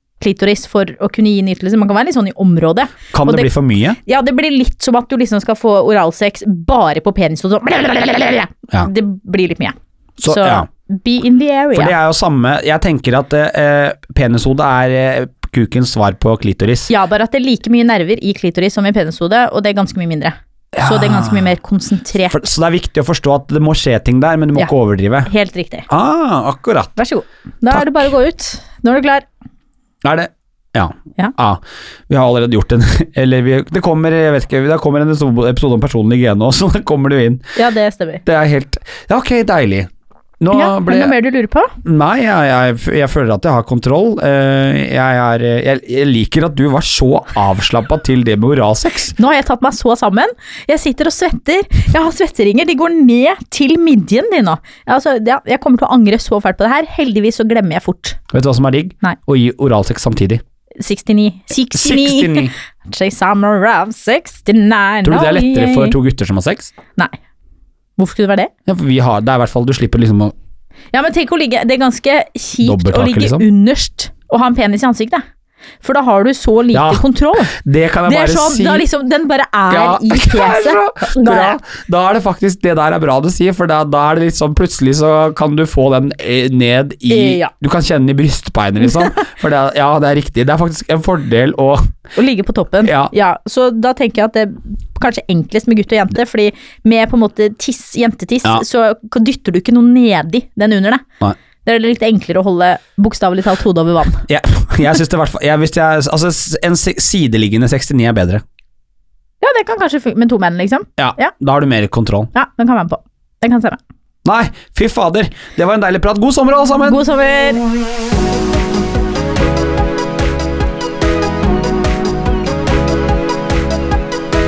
klitoris for å kunne gi nytelse. Man kan være litt sånn i området. Kan Og det, det- bli for mye? Ja, det blir litt som at du liksom skal få oralsex bare på penis og sånn. Ja. Det blir litt mye. Så, Så, ja. be in the area. For det er jo samme Jeg tenker at eh, penishodet er eh, kukens svar på klitoris. Ja, bare at det er like mye nerver i klitoris som i penishode, og det er ganske mye mindre. Så det er ganske mye mer konsentrert. For, så det er viktig å forstå at det må skje ting der, men du må Ja. ikke overdrive. Helt riktig. Ah, akkurat. Vær så god. Da Takk. er det bare å gå ut. Nå er du klar. Er det Ja. Ja. Ah. vi har allerede gjort en Eller vi, det kommer jeg vet ikke, det kommer en episode om personlig hygiene òg, så da kommer du inn. Ja, det stemmer. Det er helt Ja, ok, deilig. Nå Ja, er det noe ble mer du lurer på? Nei, jeg, jeg, jeg føler at jeg har kontroll. Eh, Jeg, er, jeg, jeg liker at du var så avslappa til det med oralsex. Nå har jeg tatt meg så sammen. Jeg sitter og svetter. Jeg har svetteringer. De går ned til midjen din nå. Ja, Altså, ja, jeg kommer til å angre så fælt på det her. Heldigvis så glemmer jeg fort. Vet du hva som er digg? Nei. Å gi oralsex samtidig. 69. 69. 69. Say summer of 69. Tror du det er Oh, lettere for yeah. to gutter som har sex? Nei. Hvorfor skulle det være det? Ja, for vi har, det er i hvert fall Du slipper liksom å Ja, men tenk å ligge Det er ganske kjipt å Dobbelthake, ligge liksom. underst og ha en penis i ansiktet. For da har du så lite Ja, kontroll. Det kan jeg Det er bare sånn, si. da liksom, Den bare er i det er fjeset. så bra. Da er det faktisk det der er bra du sier, for da, da er det litt sånn plutselig så kan du få den eh, ned i Eh, ja. Du kan kjenne den i brystbeinet, liksom. For det, er- ja, det er riktig. Det er faktisk en fordel å Å ligge på toppen. Ja. Så da tenker jeg at det er kanskje enklest med gutt og jente, fordi med på en måte tiss, jentetiss, Ja. så dytter du ikke noe nedi den under deg. Nei. Det er litt enklere å holde bokstavelig talt hodet over vann. Jeg, jeg syns det i hvert fall jeg, hvis jeg, Altså, s- en si- sideliggende 69 er bedre. Ja, det kan kanskje funke med to menn, liksom. Ja, Ja. Da har du mer kontroll. Ja, den kan være med på. Den kan stemme. Nei, fy fader, det var en deilig prat. God sommer, alle sammen! God sommer! Thank